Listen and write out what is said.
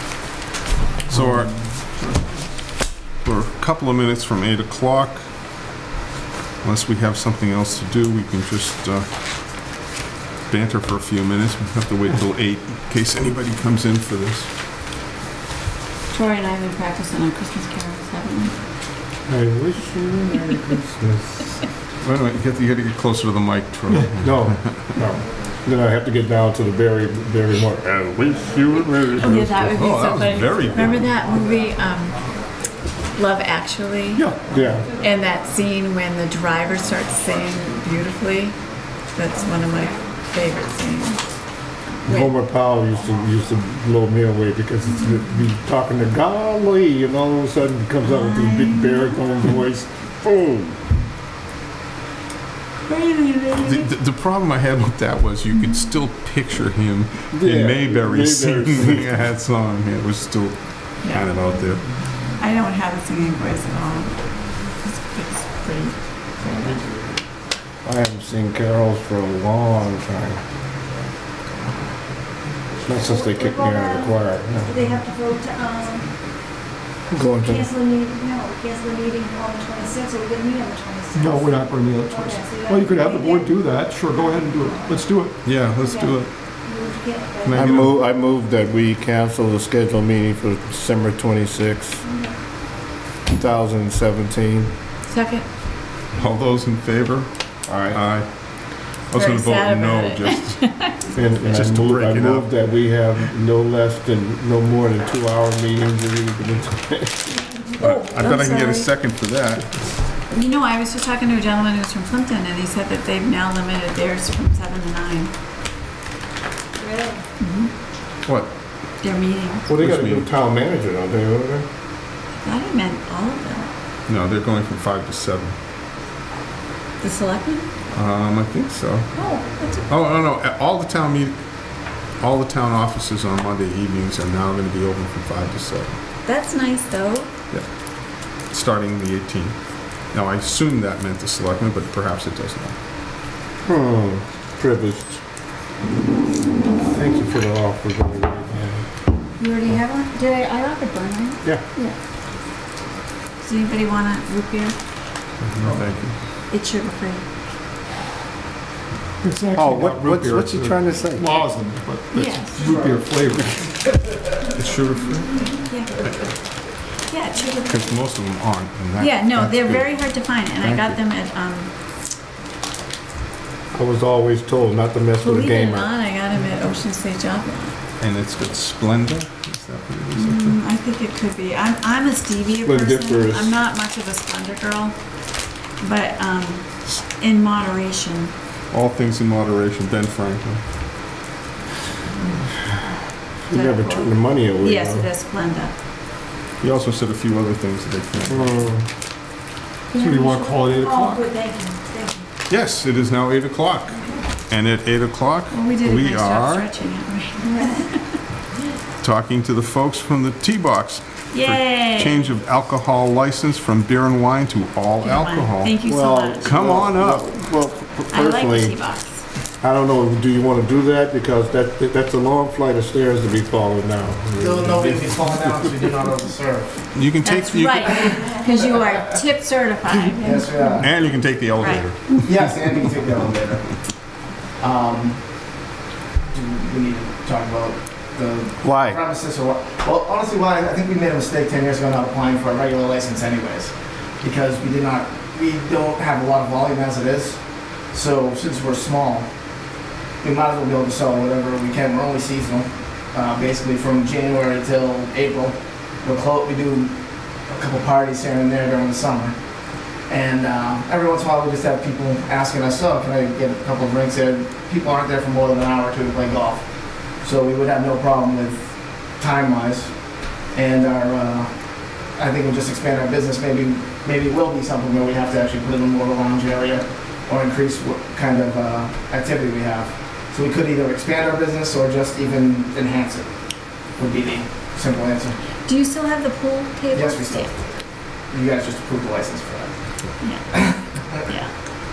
So our, we're a couple of minutes from 8 o'clock. Unless we have something else to do, we can just uh, banter for a few minutes. We have to wait till 8 in case anybody comes in for this. Tori and I have been practicing on Christmas carols, haven't we? I wish you a Merry Christmas. Wait a minute, you got to, you got to get closer to the mic, Troy. No, no. Then I have to get down to the Barry, Barry Moore. I wish you a Merry Oh, yeah, that would be Oh, that so was funny. very good. Remember that movie, um, Love Actually? Yeah, yeah. And that scene when the driver starts singing beautifully? That's one of my favorite scenes. Homer Powell used to, used to blow me away because it's, be talking to golly, and all of a sudden he comes out with this big baritone voice. Oh, The, the, the problem I had with that was you could still picture him Yeah, in Mayberry Mayberry singing singing. that song. It was still kind of out there. I don't have a singing voice at all. I It's, it's pretty. haven't seen carols for a long time. Not since they kicked me out of the choir. Do no. they have to vote to, um, Going to cancel the meeting, no, cancel the meeting on the twenty-sixth, or we're gonna meet on the twenty-sixth? Oh, No, we're not going to be on the choice. Well, you could have the board do that, sure, go ahead and do it, let's do it. Yeah, let's do it. Can I get a- move, I move that we cancel the scheduled meeting for December 26, 2017. Second, All those in favor? Aye. I was Very going to vote sad about no, it. just, And and I Just to move, break I it move up. that we have no less than, no more than two-hour meetings. a week. Oh, I bet I can get a second for that. You know, I was just talking to a gentleman who's from Clinton, and he said that they've now limited theirs from seven to nine, What? their meetings. Well, they got a Which new means- town manager, don't they, over there? That meant all of them. No, they're going from five to seven. The selectmen? Um, I think so. Oh, that's a... Oh, no, no, all the town meet, all the town offices on Monday evenings are now going to be open from five to seven. That's nice, though. starting the 18th. Now, I assume that meant the selectmen, but perhaps it does not. Hmm, privileged. Thank you for the offer. Johnny. You already have one? Did I, I offered one, right? Yeah. Yeah. Does anybody want a root beer? No, thank you. It's sugar free. It's actually Oh, not what, root what's, beer, what's he it's trying to say? Laws in it, but it's Yeah. root beer flavor. It's sugar-free, Yeah. Yeah, it's sugar free. because most of them aren't. and that- Yeah, no, that's they're good. very hard to find, and I Thank you. got them at, um, I was always told not to mess with a believe it or gamer. not, I got them at Ocean State Job Lot. And it's got Splenda? Is that what it is? Mm, I think it could be. I'm, I'm a stevia Like person. dippers. I'm not much of a Splenda girl, but, um, in moderation. All things in moderation, Ben Franklin. You never turn the money away. Yes, huh? it is Splenda. He also said a few other things that I can't. Hmm, So you want to call it 8 Oh, o'clock? good, thank you, thank you. Yes, it is now 8 o'clock. And at 8 o'clock, Well, we did a nice we job are stretching it, right? talking to the folks from the Tea Box. for Yay! Change of alcohol license from beer and wine to all alcohol. Thank you so Well, much. Come on up. Uh, well, p- I like the personally, tea box. I don't know, do you want to do that? Because that, that- that's a long flight of stairs to be followed now. No, no, if you fall down, we do not overserve. You can take, That's you can- right, because you are tip certified. Yes, we are. and you can take the elevator. Yes, Andy can take the elevator. Um, do we need to talk about the Why? premises or what? Well, honestly, why, I think we made a mistake ten years ago not applying for a regular license anyways. Because we did not, we don't have a lot of volume as it is. So since we're small, we might as well be able to sell whatever we can. We're only seasonal, uh, basically from January till April. We're close, we do a couple parties here and there during the summer. And uh, every once in a while, we just have people asking us, "Oh, can I get a couple of drinks?" There, people aren't there for more than an hour or two to play golf, so we would have no problem with time-wise. And our, uh, I think we'll just expand our business. Maybe, maybe it will be something where we have to actually put in a more lounge area or increase what kind of uh, activity we have. So we could either expand our business or just even enhance it. Would be the simple answer. Do you still have the pool table? Yes, we still. You guys just approved the license for that. Yeah. Yeah.